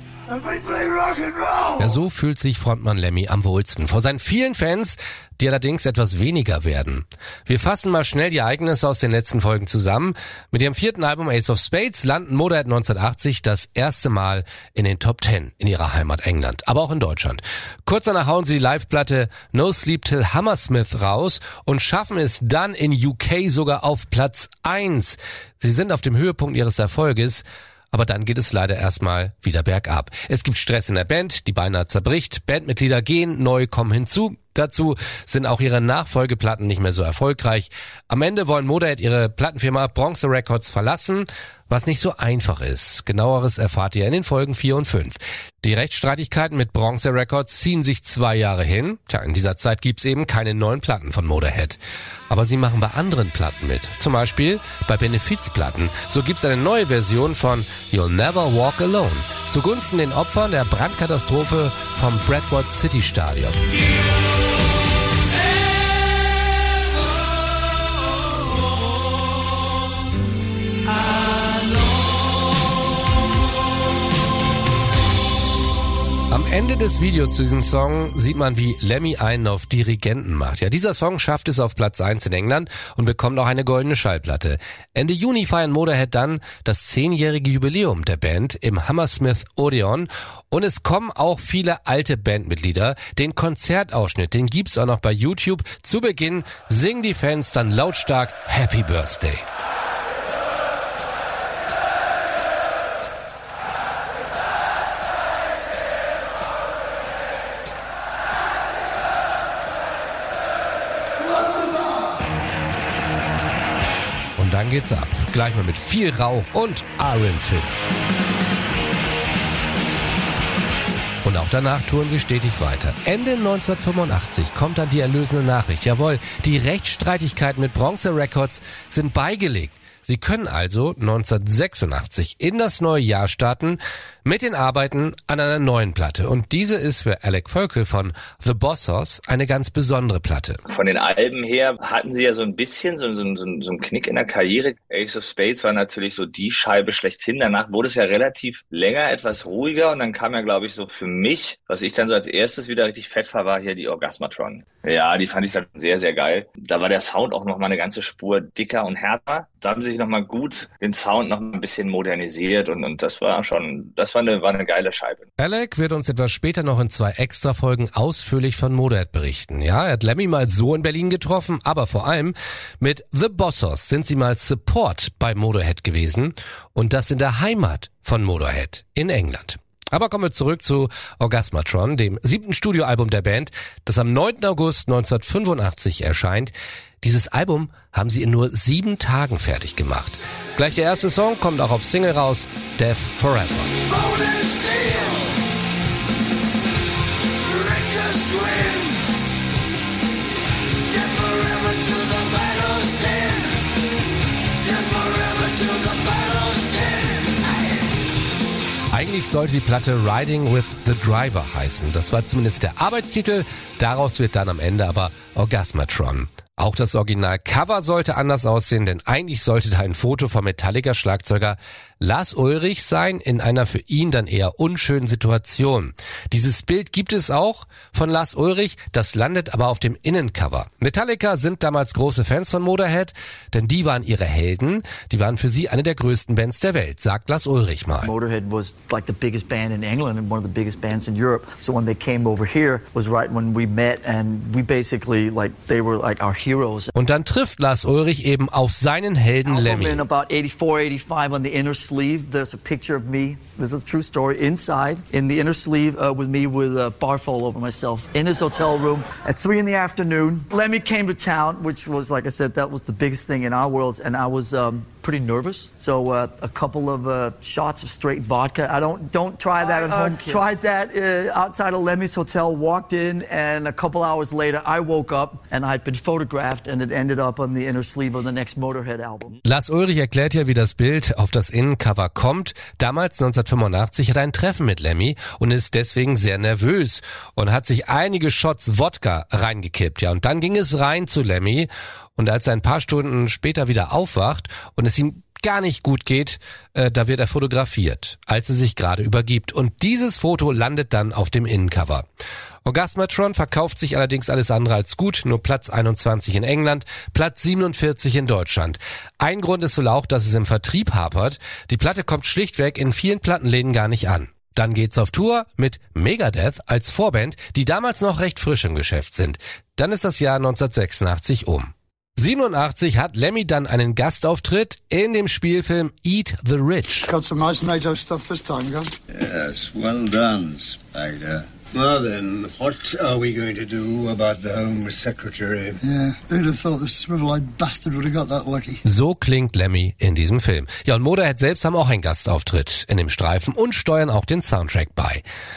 Ja, so fühlt sich Frontmann Lemmy am wohlsten. Vor seinen vielen Fans, die allerdings etwas weniger werden. Wir fassen mal schnell die Ereignisse aus den letzten Folgen zusammen. Mit ihrem vierten Album Ace of Spades landen Motorhead 1980 das erste Mal in den Top Ten in ihrer Heimat England, aber auch in Deutschland. Kurz danach hauen sie die Live-Platte No Sleep Till Hammersmith raus und schaffen es dann in UK sogar auf Platz 1. Sie sind auf dem Höhepunkt ihres Erfolges, aber dann geht es leider erstmal wieder bergab. Es gibt Stress in der Band, die beinahe zerbricht, Bandmitglieder gehen, neu kommen hinzu. Dazu sind auch ihre Nachfolgeplatten nicht mehr so erfolgreich. Am Ende wollen Motorhead ihre Plattenfirma Bronze Records verlassen, was nicht so einfach ist. Genaueres erfahrt ihr in den Folgen 4 und 5. Die Rechtsstreitigkeiten mit Bronze Records ziehen sich zwei Jahre hin. Tja, in dieser Zeit gibt's eben keine neuen Platten von Motorhead. Aber sie machen bei anderen Platten mit. Zum Beispiel bei Benefizplatten. So gibt's eine neue Version von You'll Never Walk Alone. Zugunsten den Opfern der Brandkatastrophe vom Bradford City Stadion. Am Ende des Videos zu diesem Song sieht man, wie Lemmy einen auf Dirigenten macht. Ja, dieser Song schafft es auf Platz 1 in England und bekommt auch eine goldene Schallplatte. Ende Juni feiern Motorhead dann das zehnjährige Jubiläum der Band im Hammersmith Odeon und es kommen auch viele alte Bandmitglieder. Den Konzertausschnitt, den gibt's auch noch bei YouTube. Zu Beginn singen die Fans dann lautstark Happy Birthday. Und dann geht's ab. Gleich mal mit viel Rauch und Iron Fist. Und auch danach touren sie stetig weiter. Ende 1985 kommt dann die erlösende Nachricht. Jawohl, die Rechtsstreitigkeiten mit Bronze Records sind beigelegt. Sie können also 1986 in das neue Jahr starten mit den Arbeiten an einer neuen Platte. Und diese ist für Alec Völkel von The Bossos eine ganz besondere Platte. Von den Alben her hatten sie ja so ein bisschen so, so, so, so einen Knick in der Karriere. Ace of Spades war natürlich so die Scheibe schlechthin. Danach wurde es ja relativ länger, etwas ruhiger. Und dann kam ja, glaube ich, so für mich, was ich dann so als erstes wieder richtig fett war, war hier die Orgasmatron. Ja, die fand ich dann sehr, sehr geil. Da war der Sound auch noch mal eine ganze Spur dicker und härter. Da haben sich noch mal gut den Sound noch ein bisschen modernisiert und, und das war schon, das war eine, war eine geile Scheibe. Alec wird uns etwas später noch in zwei Extra-Folgen ausführlich von Motorhead berichten. Ja, er hat Lemmy mal so in Berlin getroffen, aber vor allem mit The Bossos sind sie mal Support bei Motorhead gewesen und das in der Heimat von Motorhead in England. Aber kommen wir zurück zu Orgasmatron, dem siebten Studioalbum der Band, das am 9. August 1985 erscheint. Dieses Album haben sie in nur sieben Tagen fertig gemacht. Gleich der erste Song kommt auch auf Single raus, Death Forever. Steel. Sollte die Platte Riding with the Driver heißen. Das war zumindest der Arbeitstitel. Daraus wird dann am Ende aber Orgasmatron. Auch das Original-Cover sollte anders aussehen, denn eigentlich sollte da ein Foto vom Metallica-Schlagzeuger Lars Ulrich sein in einer für ihn dann eher unschönen Situation. Dieses Bild gibt es auch von Lars Ulrich, das landet aber auf dem Innencover. Metallica sind damals große Fans von Motorhead, denn die waren ihre Helden, die waren für sie eine der größten Bands der Welt, sagt Lars Ulrich mal. Motorhead was like the biggest band in England and one of the biggest bands in Europe. So when they came over here was right when we met and we basically like they were like our heroes. Und dann trifft Lars Ulrich eben auf seinen Helden Lemmy. In about 84, 85 on the inner sleeve, there's a picture of me. This is a true story. Inside, in the inner sleeve, uh, with me with a barf all over myself in his hotel room at three in the afternoon. Lemmy came to town, which was, like I said, that was the biggest thing in our worlds, and I was um, pretty nervous. So uh, a couple of uh, shots of straight vodka. I don't don't try that at home. Tried that uh, outside of Lemmy's hotel. Walked in, and a couple hours later, I woke up and I'd been photographed, and it ended up on the inner sleeve of the next Motorhead album. Lars Ulrich erklärt ja, wie das Bild auf das Innencover kommt. Damals 1985 hat er ein Treffen mit Lemmy und ist deswegen sehr nervös und hat sich einige Shots Wodka reingekippt. Ja, und dann ging es rein zu Lemmy und als er ein paar Stunden später wieder aufwacht und es ihm gar nicht gut geht, äh, da wird er fotografiert, als er sich gerade übergibt. Und dieses Foto landet dann auf dem Innencover. Orgasmatron verkauft sich allerdings alles andere als gut, nur Platz 21 in England, Platz 47 in Deutschland. Ein Grund ist wohl auch, dass es im Vertrieb hapert. Die Platte kommt schlichtweg in vielen Plattenläden gar nicht an. Dann geht's auf Tour mit Megadeth als Vorband, die damals noch recht frisch im Geschäft sind. Dann ist das Jahr 1986 um. 87 hat Lemmy dann einen Gastauftritt in dem Spielfilm Eat the Rich. Got some nice NATO stuff this time, Gus. Yes, well done, Spider. Well then, what are we going to do about the Home Secretary? Yeah, who'd have thought this swivel-eyed bastard would have got that lucky? So klingt Lemmy in diesem Film. Ja, und Motorhead selbst haben auch einen Gastauftritt in dem Streifen und steuern auch den Soundtrack bei.